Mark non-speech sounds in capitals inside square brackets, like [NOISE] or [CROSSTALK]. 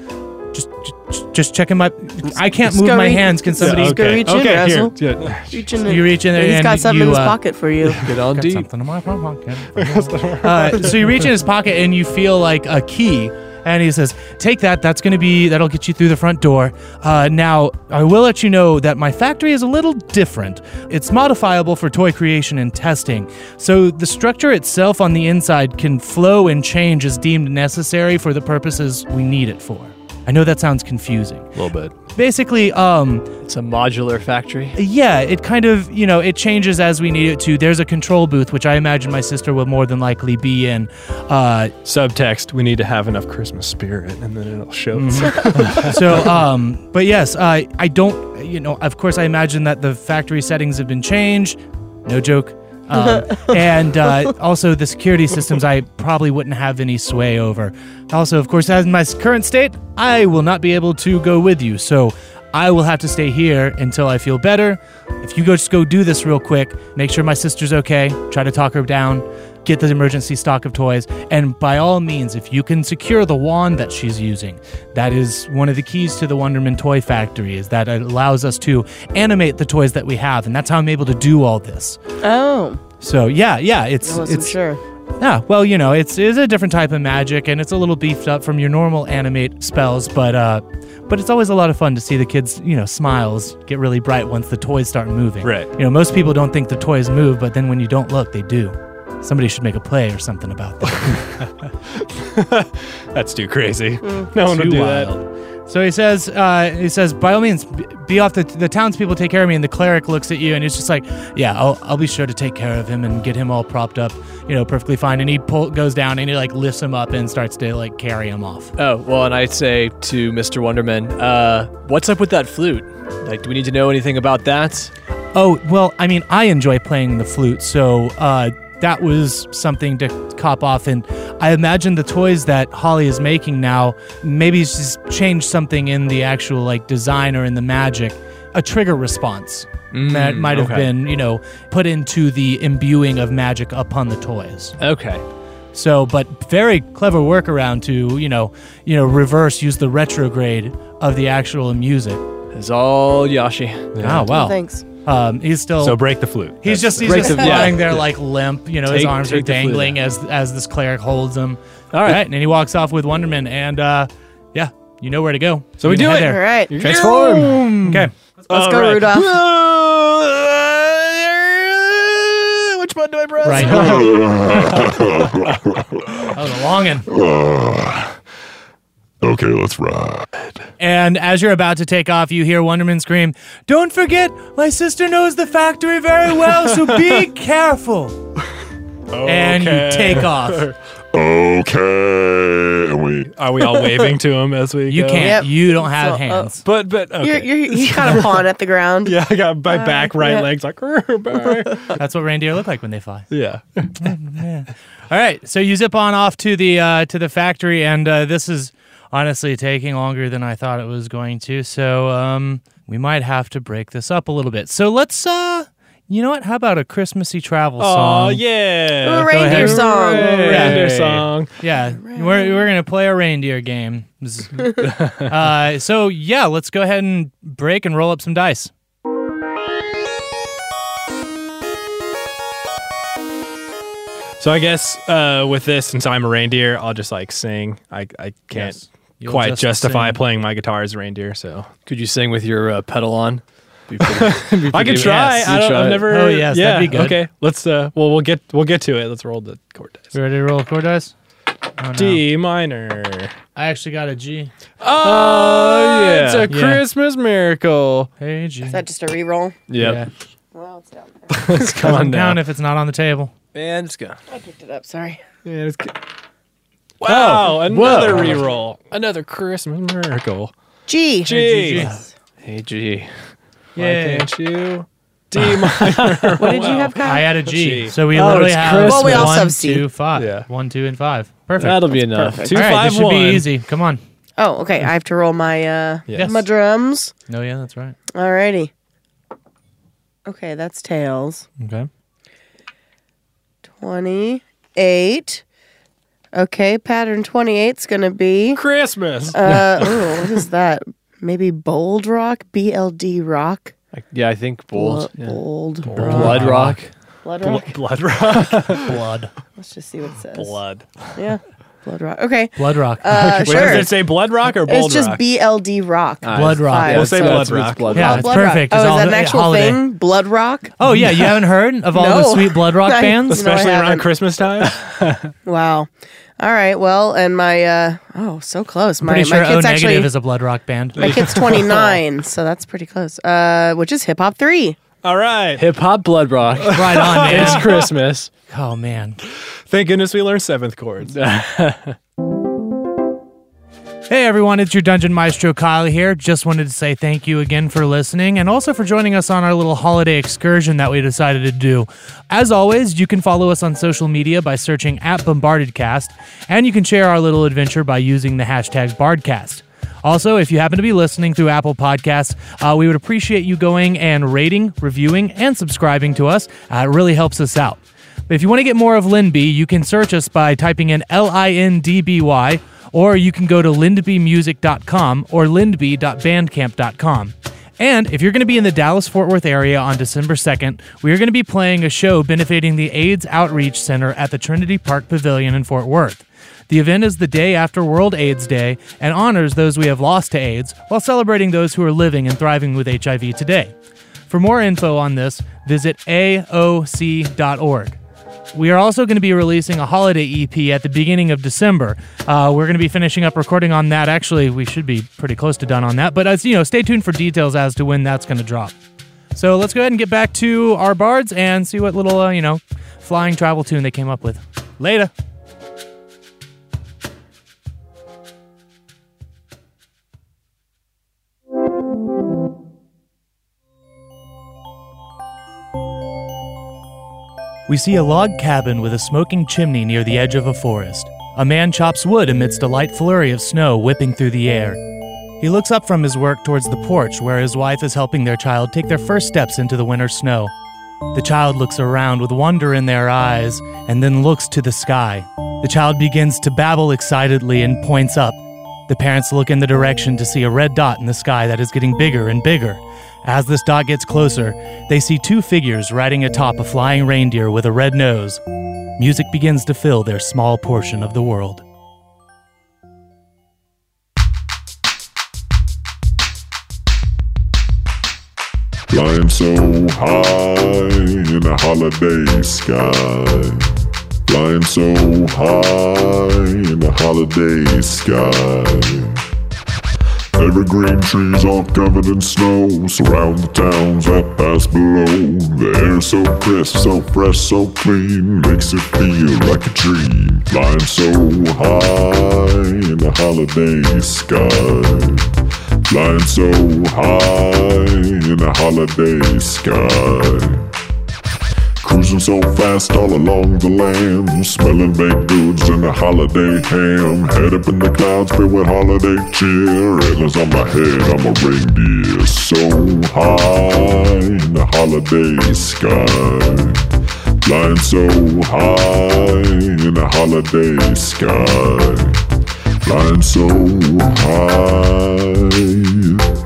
Just, just, just checking my. I can't move my Scurry. hands. Can somebody Yeah, okay. Reach in, okay, Razzle. here. [LAUGHS] Yeah. Reach in You reach in there He's and got something in you, his uh, pocket for [LAUGHS] you. Get on Got deep. something in my pocket. uh, so you reach in his pocket and you feel like a key. And he says, "Take that. That's going to be that'll get you through the front door." Uh, now, I will let you know that my factory is a little different. It's modifiable for toy creation and testing, so the structure itself on the inside can flow and change as deemed necessary for the purposes we need it for. I know that sounds confusing. A little bit. Basically, um, It's a modular factory. yeah, it kind of, you know, it changes as we need it to. There's a control booth, which I imagine my sister will more than likely be in. Uh, Subtext: We need to have enough Christmas spirit, and then it'll show. Mm-hmm. itself. so, um, but yes, I I don't, you know, of course, I imagine that the factory settings have been changed. No joke. Um, and uh, also, the security systems I probably wouldn't have any sway over. Also, of course, as in my current state, I will not be able to go with you. So I will have to stay here until I feel better. If you go, just go do this real quick. Make sure my sister's okay. Try to talk her down. Get the emergency stock of toys. And by all means, if you can secure the wand that she's using, that is one of the keys to the Wonderman Toy Factory, is that it allows us to animate the toys that we have. And that's how I'm able to do all this. Oh, So yeah, yeah, it's I wasn't it's sure. yeah. Ah, Well, you know, it's it's a different type of magic, and it's a little beefed up from your normal animate spells, but uh, but it's always a lot of fun to see the kids, you know, smiles get really bright once the toys start moving. Right. You know, most people don't think the toys move, but then when you don't look, they do. Somebody should make a play or something about that. [LAUGHS] That's too crazy. No one would Mm. Too do that. wild. So he says, uh, he says, by all means, b- be off. The, the townspeople take care of me. And the cleric looks at you and he's just like, yeah, I'll, I'll be sure to take care of him and get him all propped up, you know, perfectly fine. And he pull, goes down and he like lifts him up and starts to like carry him off. Oh, well, and I'd say to Mr. Wonderman, uh, what's up with that flute? Like, do we need to know anything about that? Oh, well, I mean, I enjoy playing the flute. So, uh, that was something to cop off. And I imagine the toys that Holly is making now, maybe she's changed something in the actual like design or in the magic, a trigger response. that might have okay. been, you know, put into the imbuing of magic upon the toys. Okay. So, but very clever workaround to, you know, you know, reverse use the retrograde of the actual music. It's all Yashi. Ah, Oh wow! Thanks. Um, he's still So break the flute. he's just he's Break just the- yeah. lying there like limp. You know, his Take- arms take are the flute dangling as as this cleric holds him. All right. and then he walks off with Wonderman, and uh, yeah, you know where to go. So we do it. All right. Transform. Okay. Let's go, Rudolph. uh, Which button do I press? Right. that was a long one. Okay, let's ride. And as you're about to take off, you hear Wonderman scream, Don't forget, my sister knows the factory very well, so be careful. And you take off. Okay, and we Are we all waving to him as we [LAUGHS] You go? can't. Yep. You don't have So, uh, hands. But but okay. You're, you're, you got a pawn at [LAUGHS] the ground. yeah, [LAUGHS] I got my back right yeah. legs like bye. That's what reindeer look like when they fly. yeah. All right, so you zip on off to the uh, to the factory, and uh, this is honestly taking longer than I thought it was going to. So um, we might have to break this up a little bit. So let's, uh, you know what? How about a Christmassy travel Oh song? yeah. Ooh, reindeer song. Reindeer Hey. song. Yeah, we're, we're gonna play a reindeer game. [LAUGHS] uh, so yeah, let's go ahead and break and roll up some dice. So I guess uh, with this, since I'm a reindeer, I'll just like sing. I I can't Yes. You'll quite just justify sing. playing my guitar as a reindeer, so Could you sing with your uh, pedal on? Be pretty- be I could pretty- try. Yes, I you don't, try I've it. never. Oh, yes, yeah. that'd be good. Okay, let's. Uh, well, we'll get we'll get to it. Let's roll the chord dice. You ready to roll four dice? Oh, no. D minor. I actually got a G. Oh, yeah. It's a Yeah. Christmas miracle. Hey G. Is that just a reroll? Yeah. Well, it's down there. It's [LAUGHS] come on Down down. if it's not on the table. And it's gone. I picked it up. Sorry. Yeah, it's ca- wow, another Whoa. reroll. Another Christmas miracle. G. G. Hey, G. Why can't you? D minor. What did you have, I Kyle? had a G. G. So we Oh, literally it's have Christmas. Uh, one, Well, we also have C. two, five. Yeah. One, two, and five. Perfect. That'll be enough. Perfect. Two All right, five this should one. be easy. Come on. Oh, okay. I have to roll my uh Yes. my drums. No, yeah, that's right. Alrighty. Okay, that's tails. Okay. Twenty-eight. Okay, pattern twenty-eight's gonna be Christmas. uh ooh, what is that? Maybe bold rock? BLD rock? I- Yeah, I think bold. Blo- yeah. Bold, rock. uh, Blood rock. Blood rock. Blood rock. Blood. Let's just see what it says. Blood. [LAUGHS] Yeah. Blood rock. [LAUGHS] Okay. Blood rock. Uh, Wait, sure. Does it say blood rock or bold It's just rock? BLD rock. blood rock. Five. We'll say So blood That's with rock. blood Yeah. rock. it's Blood perfect. Rock. It's Oh, all is that an the- actual holiday. thing? Blood rock? oh, yeah, you haven't heard of all the No. sweet blood rock [LAUGHS] I- bands? No, I Especially around haven't. Christmas time. Wow. All right. Well, and my uh oh, so close. My Pretty sure my O kid's negative actually is Oh. a blood rock band. [LAUGHS] my kid's 29, so that's pretty close. Uh which is hip hop 3. All right. Hip hop blood rock. [LAUGHS] Right [LAUGHS] on, it's man. Christmas. oh man. Thank goodness we learned seventh chords. Hey everyone, it's your Dungeon Maestro Kyle here. Just wanted to say thank you again for listening and also for joining us on our little holiday excursion that we decided to do. As always, you can follow us on social media by searching at BombardedCast, and you can share our little adventure by using the hashtag BardCast. Also, if you happen to be listening through Apple Podcasts, uh, we would appreciate you going and rating, reviewing, and subscribing to us. Uh, it really helps us out. But if you want to get more of Lindby, you can search us by typing in L I N D B Y, or you can go to lindbymusic.com or lindby.bandcamp.com. And if you're going to be in the Dallas Fort Worth area on December 2nd, we are going to be playing a show benefiting the AIDS Outreach Center at the Trinity Park Pavilion in Fort Worth. The event is the day after World AIDS Day and honors those we have lost to AIDS while celebrating those who are living and thriving with HIV today. For more info on this, visit aoc.org. We are also going to be releasing a holiday EP at the beginning of December. Uh, we're going to be finishing up recording on that. Actually, we should be pretty close to done on that. But as you know, stay tuned for details as to when that's going to drop. So let's go ahead and get back to our bards and see what little uh, you know flying travel tune they came up with. Later. We see a log cabin with a smoking chimney near the edge of a forest. A man chops wood amidst a light flurry of snow whipping through the air. He looks up from his work towards the porch where his wife is helping their child take their first steps into the winter snow. The child looks around with wonder in their eyes and then looks to the sky. The child begins to babble excitedly and points up. The parents look in the direction to see a red dot in the sky that is getting bigger and bigger. As this dot gets closer, they see two figures riding atop a flying reindeer with a red nose. Music begins to fill their small portion of the world. Flying so high in the holiday sky. Flying so high in the holiday sky. Evergreen trees all covered in snow surround the towns that pass below. The air so crisp, so fresh, so clean makes it feel like a dream. Flying so high in the holiday sky. Flying so high in the holiday sky. Cruising so fast all along the land, smelling baked goods and a holiday ham. Head up in the clouds filled with holiday cheer. Antlers on my head, I'm a reindeer. So high in the holiday sky. Flying so high in the holiday sky. Flying so high